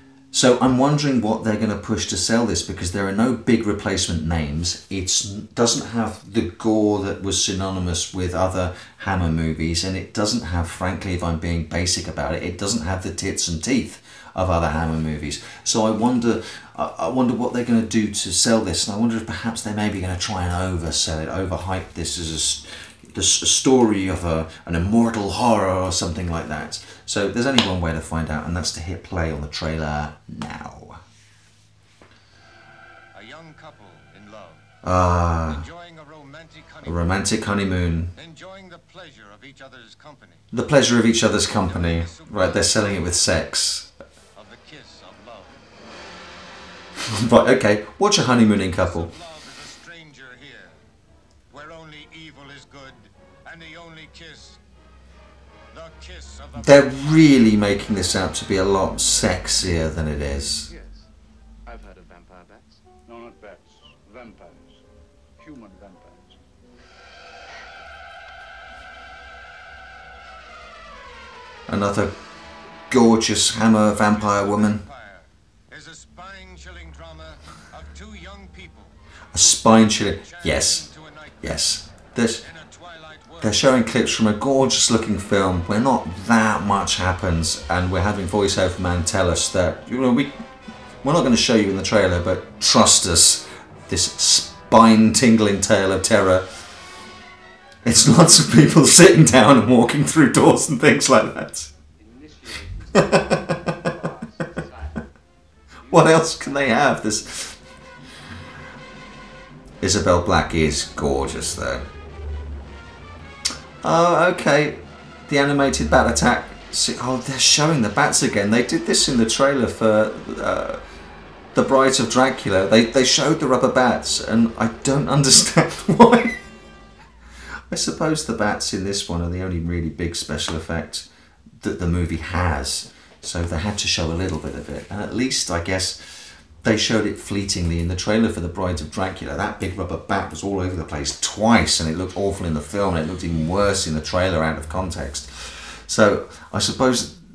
So I'm wondering what they're going to push to sell this because there are no big replacement names. It doesn't have the gore that was synonymous with other Hammer movies, and it doesn't have, frankly, if I'm being basic about it, it doesn't have the tits and teeth of other Hammer movies. So I wonder, I wonder what they're going to do to sell this, and I wonder if perhaps they may be going to try and oversell it, overhype this as a the story of a, an immortal horror or something like that. So there's only one way to find out, and that's to hit play on the trailer now. A young couple in love. Ah. Uh, enjoying a romantic honeymoon. A romantic honeymoon. Enjoying the pleasure of each other's company. The pleasure of each other's company. Right, they're selling it with sex. Of the kiss of love. right, okay. Watch a honeymooning couple. They're really making this out to be a lot sexier than it is. Yes, I've heard of vampire bats. No, not bats. Vampires. Human vampires. Another gorgeous hammer vampire woman. Is a spine-chilling drama of two young people. A spine-chilling. Yes. Yes. This they're showing clips from a gorgeous looking film where not that much happens and we're having voiceover man tell us that you know we we're not going to show you in the trailer but trust us this spine tingling tale of terror. It's lots of people sitting down and walking through doors and things like that. What else can they have? This Isobel Black is gorgeous though Oh, okay. The animated bat attack. Oh, they're showing the bats again. They did this in the trailer for uh, The Brides of Dracula. They, they showed the rubber bats, and I don't understand why. I suppose the bats in this one are the only really big special effect that the movie has. So they had to show a little bit of it. And at least, I guess, they showed it fleetingly in the trailer for The Brides of Dracula. That big rubber bat was all over the place twice, and it looked awful in the film, and it looked even worse in the trailer out of context. So I suppose